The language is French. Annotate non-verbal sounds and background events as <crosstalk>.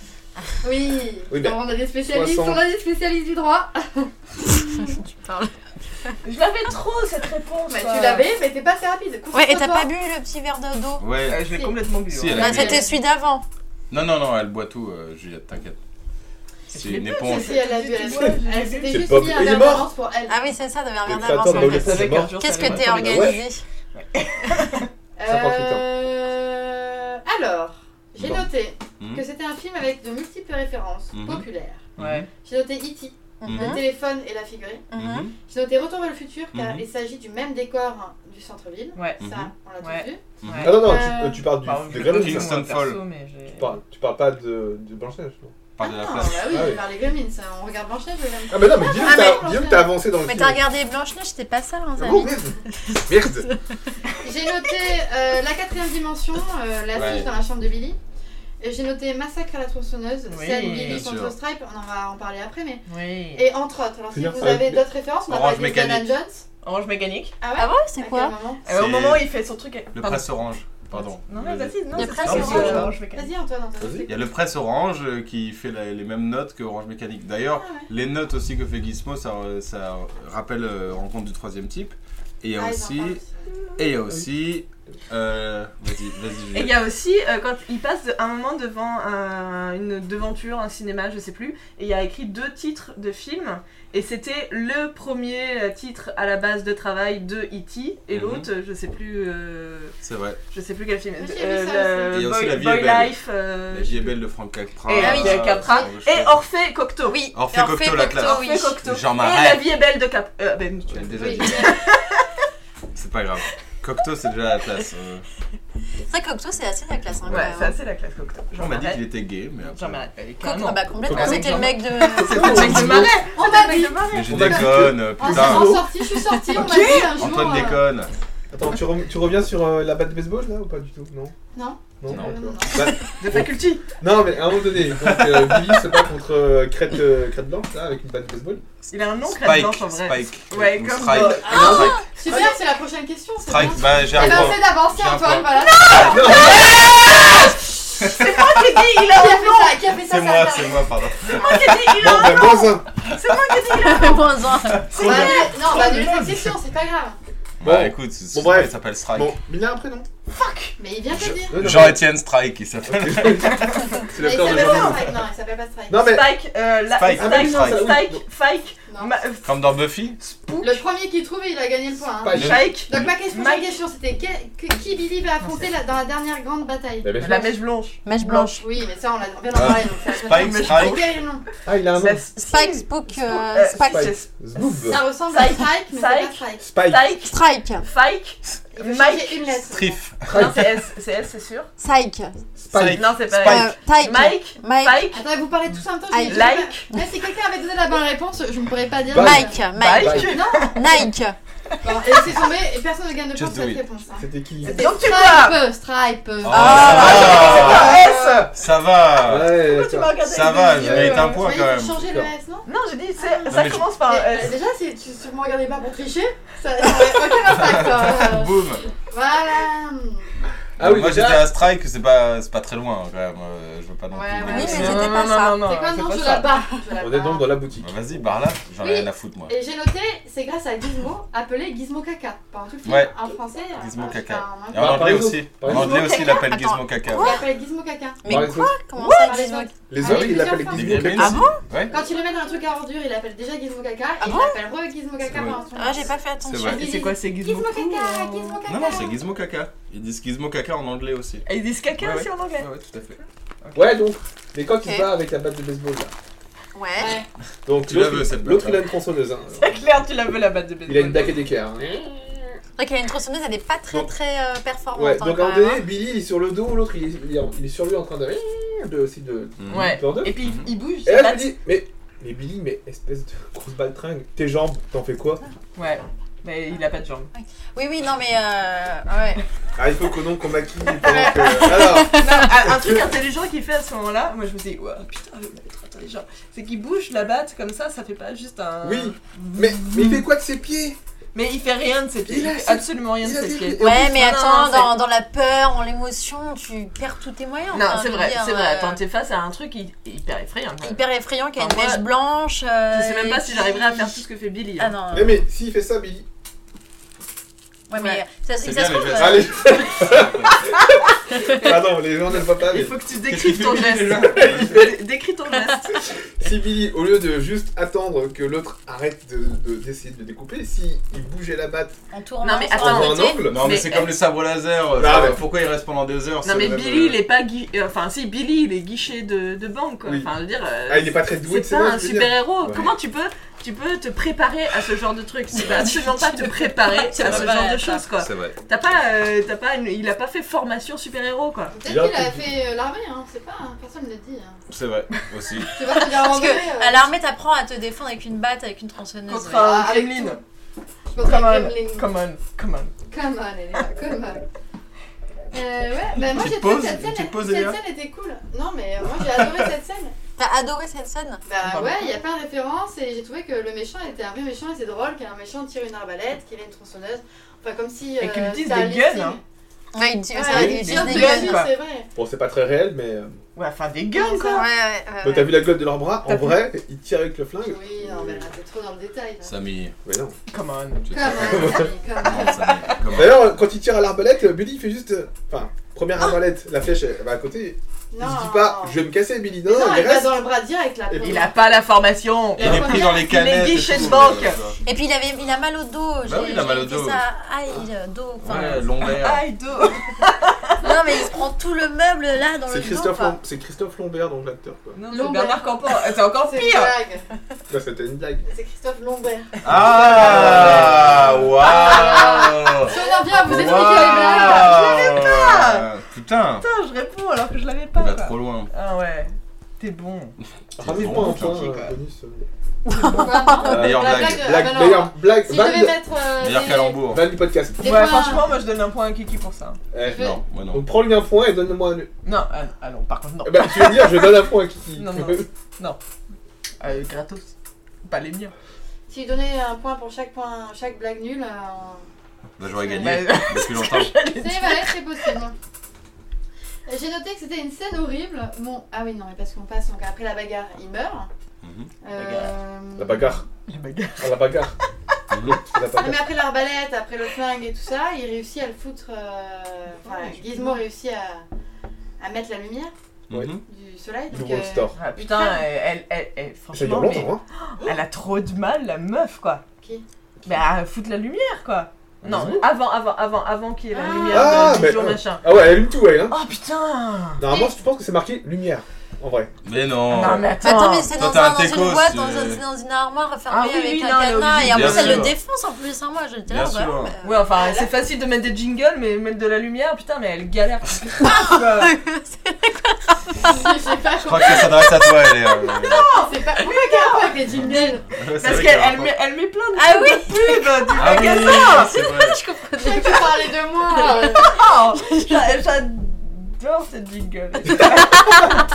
Oui, Oui, mais on a des spécialistes, 60. on a des spécialistes du droit. Tu parles. Je l'avais trop cette réponse. Bah, euh. tu l'avais, mais t'es pas assez rapide. Ouais, et t'as pas Concentre-toi. bu le petit verre de- d'eau Ouais. Euh, Je l'ai complètement bu. Si, ouais. elle a Bah, bu. c'était celui d'avant. Non, non, non, elle boit tout, euh, Juliette, t'inquiète. C'est une Si, éponge. si, elle a bu, elle a bu. Elle s'était C'est juste pas- mis Il un est verre mort. d'avance pour elle. Ah oui, c'est ça, t'avais Le regardé créateur avant. de c'est vrai. Hollywood est Avec mort. un jour, Qu'est-ce ça que va. t'es Ah ouais. organisé 58 ans. Euh, Alors, j'ai Bon. noté Mhm. que c'était un film avec de multiples références Mhm. populaires. Ouais. J'ai noté E.T., le Mhm. téléphone et la figurine. Mhm. J'ai noté Retour vers le futur car Mhm. il s'agit du même décor hein, du centre-ville. Ouais. Ça, Mhm. on l'a tous Ouais. vu. Mhm. Ouais. Ah non, non, Euh, tu, tu parles du, Bah, Pardon, de je- Gremlins. je- hein. Kingston je- perso, Fall. mais j'ai- Tu parles, tu parles pas de, de Blanche-Neige. non Parle de la Ah, place. bah oui, Ah oui. par les Gremlins, on regarde Blanche-Neige, le Gremlins. Ah, mais non, mais Guillaume, Ah, t'as- mais- Guillaume, t'as avancé dans le Mais film. t'as regardé Blanche-Neige, c'était pas ça, hein, Ah Zami bon, merde Merde J'ai noté euh, la quatrième dimension, euh, la Ouais. fille dans la chambre de Billy. Et J'ai noté Massacre à la tronçonneuse, Oui, celle bien Billy sûr. contre Stripe, on en va en parler après. mais Oui. Et entre autres, alors si Bien. vous Avec avez les- d'autres références, on a Orange parlé d'Indiana Mécanique. Jones. Orange mécanique. Ah ouais Ah ouais, À c'est quel quoi moment Et au C'est- moment où il fait son truc. Le Pardon. presse orange, pardon. Non, mais vas-y, non, Le c'est presse pas orange. orange, orange mécanique. Vas-y Antoine, Antoine. Vas-y. c'est Il y a le presse orange euh, qui fait la- les mêmes notes que Orange Mécanique. D'ailleurs, Ah ouais. les notes aussi que fait Gizmo, ça, euh, ça rappelle euh, Rencontre du troisième type. Et il y a Ah, ils en aussi. parlent Et il y a aussi. euh, Vas-y, vas-y, Et il Juliette. y a aussi, euh, quand il passe de- un moment devant un- une devanture, un cinéma, je sais plus, et il y a écrit deux titres de films, et c'était le premier euh, titre à la base de travail de E.T., et Mhm. l'autre, euh, je sais plus, euh, C'est vrai. je sais plus quel film, Moi, j'ai Euh, vu ça aussi. le Et il y a aussi Boy, La vie Boy est belle. Life, euh, La vie est belle de Frank Capra. et, Ah oui, euh, Capra, ce genre de choses. et Orphée et Cocteau. Oui, Orphée Cocteau, la classe. oui. Orphée Cocteau. Jean et Marais. La vie est belle de Cap... euh, ben, tu Ouais, vois. déjà Oui, dit. C'est pas grave. Cocteau, c'est déjà la place. euh. C'est vrai que Cocteau, c'est assez la classe, hein, quand Ouais, même. c'est assez la classe Cocteau. On m'a dit Marais. qu'il était gay, mais Jean après. Marais, bah, Cocteau, carrément. bah complètement, Cocteau, c'était Jean le mec de. C'est le mec de Marais. On m'a C'est dit le mec de Marais. Mais je On m'a dit déconne, euh, En putain. en sortie, je suis sortie, on m'a dit un jour. Antoine euh, déconne. Attends, tu, rem- tu reviens sur euh, la batte de baseball là ou pas du tout Non Non. non, Non. d'accord. Non, non, Bah, De faculty. non, mais à un moment donné, donc, euh, <laughs> Billy se bat contre euh, crête, euh, crête blanche là avec une batte de baseball. Il a un nom crête Spike, blanche en vrai. Spike. Ouais, Ou comme Strike. dans- Strike. Super, c'est la prochaine question. c'est Strike, bon. bah j'ai Eh un ben, point. c'est d'avancer J'ai un Antoine, point. voilà. C'est moi qui ai Ah, dit, il Qui Ah, a a un fait ça Qui a fait ça C'est ça, moi, ça c'est moi, pardon. nom qui a dit, il Bon, a un bah, moins un Moins un. Ouais, mais- Non, bah, nul cette question, c'est pas grave. Bon. Bah écoute, c'est- Bon, bref. Ah, il Ah, s'appelle Strike. Bon, mais il a un prénom. Mais il vient de le dire. Non, non, Jean-Étienne Strike, il s'appelle. mais- <laughs> C'est Mais le il frère de s'appelle pas Jean-Louis. Strike, non, il s'appelle pas Strike. Non, mais. Spike, euh, la, Spike. Spike, Ah, Spike, non, mais ça- Spike, Spike, Non. ma- Comme dans Buffy Spook, Le premier qui trouve, il a gagné le point. hein. Spike. Shake, Donc ma question, ma Mike. question c'était que- que- qui Billy va affronter la- dans la dernière grande bataille La baisse la mèche blanche. Mèche blanche. Oui, mais ça on l'a- on vient Ah. d'en parler donc ça Spike, C'est Strike. quel nom Ah, il a un nom. La- Spike, Spook, euh, Euh, Spike. Spike, Zboob. Ça ressemble à Strike, mais c'est pas Strike. Strike. Spike. Spike, Strike. Spike, Il faut Mike. changer une lettre. Strif. Non, c'est S, c'est S, c'est sûr. Psyche. Spike. Non, c'est Euh, pas Tyke. S. Mike, Mike. Spike, Attends, vous parlez tous en même temps. Aïe. j'ai- Like. Là, si quelqu'un avait donné la bonne réponse, je ne pourrais pas dire. Mike. Mike. Mike. Non, Nike. bon, et c'est tombé et personne ne gagne de Just point pour cette do it. réponse. hein. C'était qui C'était Donc tu Stripe, Stripe. Ah, S. Oh, Ça va ah, Ouais, Pourquoi tu m'as attends. regardé Ça avec va, des je yeux, mérite un euh, point Mais quand il même. faut changer le S, non Non, j'ai dit, c'est- ça mais je- commence par un Mais, euh, S. Déjà, si tu ne me regardais pas pour tricher, ça ça aurait aucun impact. euh, Boum Voilà. Ah oui, Moi j'étais déjà. à Strike, c'est pas, c'est pas très loin quand même. euh, je veux pas non Ouais, plus. ouais, vous mais laisser. c'était Non, pas non, ça. non, non, C'est quoi le nom pas Je ça. la bats. Je la On est bats. donc dans la boutique. Bah, Vas-y, barre là, j'en ai Oui. rien à foutre moi. Et j'ai noté, c'est grâce à Gizmo, appelé Gizmo Caca. Pendant tout le film, Ouais. en français. Gizmo euh, Caca. enfin, Et en anglais, en Bah, Par anglais exemple. aussi. Par En exemple. anglais aussi, il l'appelle Attends. Gizmo Caca. Il l'appelle Gizmo Caca. Par Mais les quoi autres- Comment ça, Par les Gizmo autres. Les Ah, autres, oui, il l'appelle plusieurs Gizmo Les Gremlins Caca. Ah bon Ouais. Quand ils remettent un truc à ordures, ils l'appellent déjà Gizmo Caca. Ah et bon ils l'appellent re Gizmo Caca C'est vrai. pendant son Ah, j'ai pas fait C'est attention. vrai. Et c'est quoi, c'est Gizmo Gizmo Caca, Coo, Gizmo Caca. Non, non, c'est Gizmo Caca. Ils disent Gizmo Caca en anglais aussi. Et ils disent Ouais, caca aussi en anglais. Ouais, ouais, tout à fait. Ouais, donc. Mais quand il Ok. va avec la batte de baseball là. Ouais. Ouais. Donc Tu la l'autre, veux, cette L'autre, batte, il a une tronçonneuse. hein. <laughs> Claire, tu la veux la batte de baseball. Il a une dague d'équerre. hein. C'est vrai qu'elle a une tronçonneuse, elle est pas très Donc- très euh, performante. Ouais, hein, donc à un quand moment même, hein. donné, Billy il est sur le dos, l'autre il, est- il est en- il est sur lui en train de. de aussi de. Mhm. Ouais. Peur d'eux. Et puis il bouge. Et ses là je me pattes. dis, mais. Mais Billy, mais espèce de <laughs> grosse baltringue, tes jambes, t'en fais quoi Ouais, mais il a pas de jambes. hein. Oui, oui, non, mais. euh, ouais. Ah, il faut que non qu'on maquille pendant que. Ah, Alors Non, un- un truc intelligent qu'il fait à ce moment-là, moi je me dis, ouais, putain, le mec est trop intelligent. C'est qu'il bouge la batte comme ça, ça fait pas juste un. Oui, mais, mais il fait quoi de ses pieds Mais il fait rien de ses pieds, Il il, a fait ses- absolument rien de il a ses des- pieds. Ouais, mais Non, non, attends, non, dans, c'est- dans la peur, dans l'émotion, tu perds tous tes moyens. Non, enfin, c'est je veux vrai, dire, c'est vrai. euh, Attends, t'es face à un truc hy- hyper effrayant. quand même. Hyper effrayant, qu'il y a une Enfin, moi, neige blanche. euh, Je sais même pas si et j'arriverai à puis- faire tout ce que fait Billy. Ah hein. non. Mais, mais s'il fait ça, Billy. Ouais, mais ça, C'est ça se bien, trouve. les euh, Allez Pardon, les gens ne le voient pas, Ah, mais. Il faut que tu décrives ton Qu'est-ce qu'il fait, geste. Dé- <laughs> Décris ton Ah. geste. Si Billy, au lieu de juste attendre que l'autre arrête de- de- d'essayer de, le découper, si il bougeait la batte euh, En tournant. Non, mais en attends, faisant un angle, Non, mais, c'est comme les sabres laser. euh, Non, ça, mais- Pourquoi il reste pendant des heures Non ce mais même- Billy il est pas gui- euh, enfin si Billy il est guichet de, de banque quoi. Oui. Enfin je veux dire euh, Ah, il est pas très doué, C'est c'est pas vrai, un je veux dire. super héros. Ouais. Comment tu peux tu peux te préparer à ce genre de truc Tu peux absolument pas te préparer à Tu ce vas pas genre de à ça. choses quoi. C'est vrai. T'as pas euh, t'as pas une- il a pas fait formation super héros quoi. Peut-être qu'il a fait euh, l'armée, hein, on sait pas, hein, personne ne le dit. hein. C'est vrai, aussi. Tu vois, c'est-à-dire, à un moment Parce donné, que à l'armée, t'apprends à te défendre avec une batte, avec une tronçonneuse. euh, Contre ouais. un Ah, avec gremlin. Contre un Come gremlin. on, come on, come on. Come on, Elena, come on. Euh, ouais, bah moi Petite j'ai trouvé pause, cette scène, petite pause, cette Elia. scène était cool. Non mais euh, moi j'ai adoré cette scène. T'as adoré cette scène Bah Pardon. ouais, il y a plein de références et j'ai trouvé que le méchant était un vrai méchant et c'est drôle qu'un méchant tire une arbalète, qu'il ait une tronçonneuse. Enfin comme si... Et euh, qu'ils me disent c'était un des listing. guns, hein. Ouais, il dit Ouais, c'est vrai, ils il dit tirent des dessus, guns, quoi. c'est vrai. Bon, c'est pas très réel, mais. euh, Ouais, enfin des Comment guns ça quoi. Ouais, donc, t'as vu la glotte de leur bras En T'as vu- vrai, ils tirent avec le flingue Oui, non mais là t'es trop dans le détail. là. <laughs> Samy. Mais non. Come on. tu te- Come on, Samy, come on. Comment, Samy Comment D'ailleurs, quand il tire à l'arbalète, Billy il fait juste. euh, Enfin, première arbalète, la flèche elle va à côté. Ah Non. Il se dit pas, je vais me casser, Billy. Non, Mais non, il elle va reste. dans le bras direct là. Et Il a pas la formation. Il est pris dans les canettes. et guichets de tout, banque. euh, ça. Et puis il, avait, il a mal au dos. Bah oui, il a mal au noté dos. Ça. Aïe, euh, dos. Enfin, Ouais, Ah, lombaire. Aïe dos. Non, mais il se prend tout le meuble là dans le C'est dos, Christophe, quoi. Lom- c'est Christophe Lombert, donc l'acteur. quoi. Non, c'est Lombaire. Bernard Campan. Euh, C'est encore C'est une pire. blague. Là, c'était une blague. C'est Christophe Lombert. Ah Waouh Si on en vient à vous expliquer les blagues. Waouh Putain Putain, je réponds alors que je l'avais Il pas. va quoi. trop loin. Ah ouais. T'es bon. Ramenez-moi bon, un point gentil, euh, quoi. bonus. euh, Voilà. Meilleure La blague. blague, Blague, ah bah Bah, non. meilleure blague, Si je vanne- devais mettre. euh, Meilleur des- calembour. vanne du podcast. Des ouais, points. franchement, moi je donne un point à Kiki pour ça. Eh, Je- Non, moi non. Donc prends-lui un point et donne-moi un. Non, ah, ah non, par contre, non. Eh ben, tu veux dire, je donne un point à Kiki. Non, <laughs> non. Euh, gratos. Pas les miens. Si je donnais un point pour chaque point, chaque blague nulle. euh, Bah, j'aurais Bah, <laughs> gagné depuis longtemps. C'est vrai, c'est possible. J'ai noté que c'était une scène horrible. Bon, ah oui, non, mais parce qu'on passe donc après la bagarre, il meurt. Mhm. Euh, La bagarre. les bagarres. Ah, la bagarre. La Non, ah, mais bagarre. après l'arbalète, après le flingue et tout ça, il réussit à le foutre. euh, Enfin, Gizmo réussit à, à mettre la lumière Ouais. Mhm. du soleil. Du Donc, World euh, Star. Ah putain, elle, elle, elle, Ça elle- dure franchement, mais longtemps, hein. elle a trop de mal, la meuf, quoi. Qui Bah, foutre la lumière, quoi. Non, Bisous. avant, avant, avant, avant qu'il y ait la Ah. lumière Ah, de mais- jour, machin. Ah ouais, elle allume tout, elle. Hein. Oh putain Normalement, je pense que c'est marqué lumière. En vrai. Mais Oh. non Non, mais Mais attends. Attends, mais c'est Toi, dans, t'as un- un dans une techos, boîte, c'est- dans, un- c'est dans une armoire fermée Ah oui, avec oui, un non, elle est cadenas, et obligée. en Bien plus elle sûr. le défonce en plus, hein, moi j'étais là, Bien bah, sûr. bah, Ouais, enfin, c'est facile de mettre des jingles, mais mettre de la lumière, putain, mais elle galère. <laughs> quoi. <laughs> Je sais pas Je crois que ça s'adresse à toi, elle est. euh, comment c'est pas. Oui, regarde avec les jingles. c'est Parce vrai qu'elle qu'il y a un elle met, elle met plein de Ah oui pubs du Ah oui, magasin. c'est vrai. Je sais que tu parlais de moi. euh. Oh, j'a- J'adore cette jingle. <laughs>